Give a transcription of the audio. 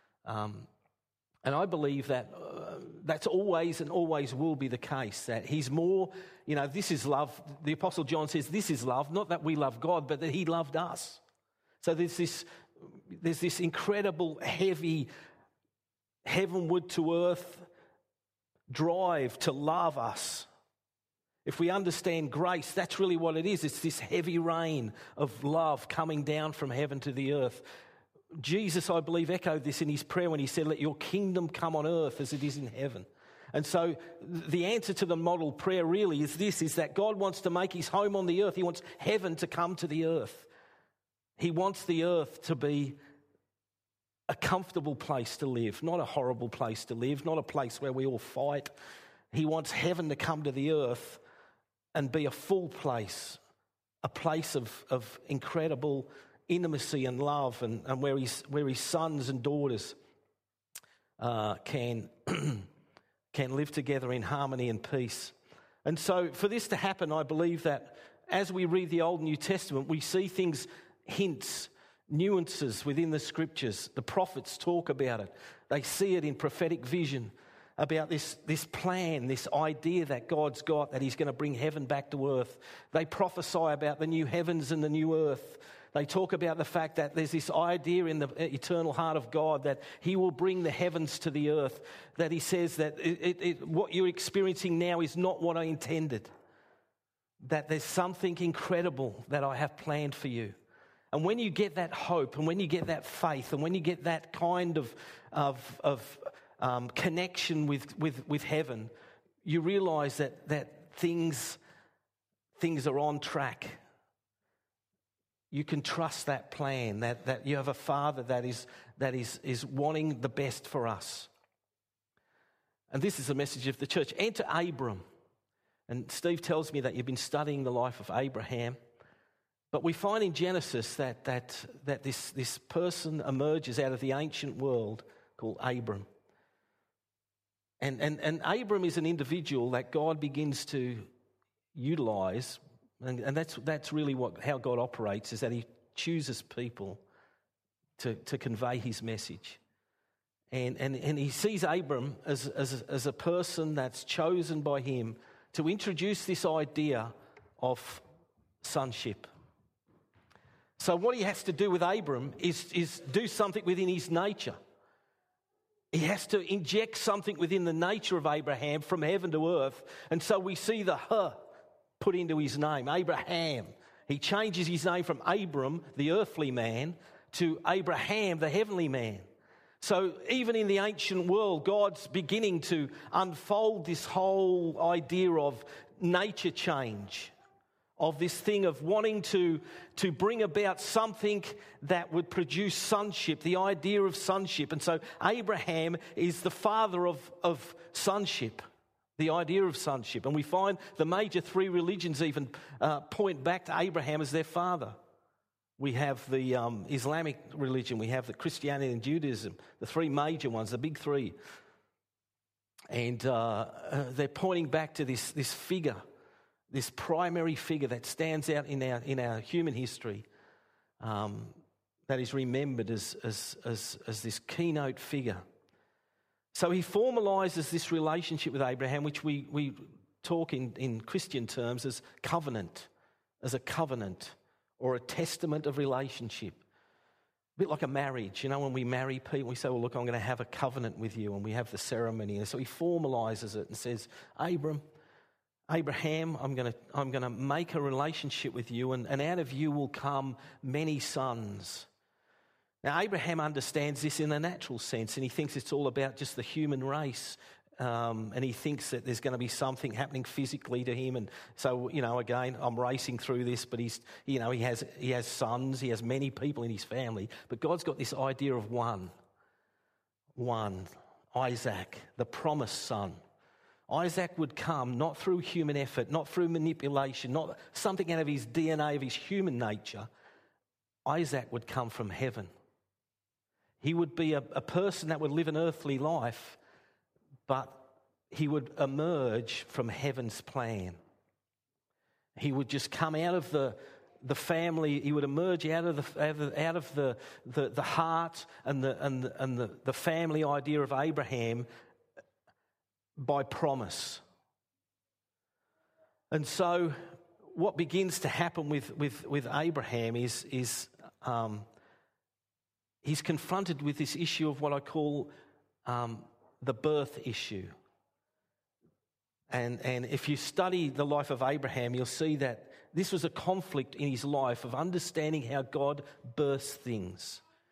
Um, and I believe that uh, that's always and always will be the case. That He's more, you know, this is love. The Apostle John says, This is love, not that we love God, but that He loved us. So there's this, there's this incredible, heavy, heavenward to earth drive to love us if we understand grace, that's really what it is. It's this heavy rain of love coming down from heaven to the earth. Jesus, I believe, echoed this in his prayer when he said, Let your kingdom come on earth as it is in heaven. And so the answer to the model prayer really is this is that God wants to make his home on the earth. He wants heaven to come to the earth. He wants the earth to be a comfortable place to live, not a horrible place to live, not a place where we all fight. He wants heaven to come to the earth and be a full place, a place of, of incredible intimacy and love, and, and where, his, where his sons and daughters uh, can, can live together in harmony and peace. And so, for this to happen, I believe that as we read the Old and New Testament, we see things, hints, nuances within the scriptures. The prophets talk about it, they see it in prophetic vision about this, this plan, this idea that God's got, that He's going to bring heaven back to earth. They prophesy about the new heavens and the new earth. They talk about the fact that there's this idea in the eternal heart of God that He will bring the heavens to the earth, that He says that it, it, it, what you're experiencing now is not what I intended, that there's something incredible that I have planned for you. And when you get that hope, and when you get that faith, and when you get that kind of, of, of um, connection with, with, with heaven, you realize that, that things, things are on track. You can trust that plan, that, that you have a father that, is, that is, is wanting the best for us. And this is the message of the church. Enter Abram. And Steve tells me that you've been studying the life of Abraham. But we find in Genesis that, that, that this, this person emerges out of the ancient world called Abram. And, and, and Abram is an individual that God begins to utilize, and, and that's, that's really what, how God operates, is that he chooses people to, to convey his message. And, and, and he sees Abram as, as, as a person that's chosen by him to introduce this idea of sonship. So, what he has to do with Abram is, is do something within his nature. He has to inject something within the nature of Abraham from heaven to earth. And so we see the huh put into his name, Abraham. He changes his name from Abram, the earthly man, to Abraham, the heavenly man. So even in the ancient world, God's beginning to unfold this whole idea of nature change of this thing of wanting to, to bring about something that would produce sonship, the idea of sonship. And so Abraham is the father of, of sonship, the idea of sonship. And we find the major three religions even uh, point back to Abraham as their father. We have the um, Islamic religion, we have the Christianity and Judaism, the three major ones, the big three. And uh, uh, they're pointing back to this, this figure this primary figure that stands out in our, in our human history um, that is remembered as, as, as, as this keynote figure. So he formalizes this relationship with Abraham, which we, we talk in, in Christian terms as covenant, as a covenant or a testament of relationship. A bit like a marriage, you know, when we marry people, we say, Well, look, I'm going to have a covenant with you, and we have the ceremony. And so he formalizes it and says, Abram, Abraham, I'm going to, I'm going to make a relationship with you, and, and out of you will come many sons. Now, Abraham understands this in a natural sense, and he thinks it's all about just the human race. Um, and he thinks that there's going to be something happening physically to him. And so, you know, again, I'm racing through this, but he's, you know, he has, he has sons, he has many people in his family. But God's got this idea of one. One. Isaac, the promised son. Isaac would come not through human effort, not through manipulation, not something out of his DNA, of his human nature. Isaac would come from heaven. He would be a, a person that would live an earthly life, but he would emerge from heaven's plan. He would just come out of the, the family, he would emerge out of the, out of the, the, the heart and, the, and, the, and the, the family idea of Abraham by promise. And so, what begins to happen with, with, with Abraham is, is um, he's confronted with this issue of what I call um, the birth issue. And, and if you study the life of Abraham, you'll see that this was a conflict in his life of understanding how God births things.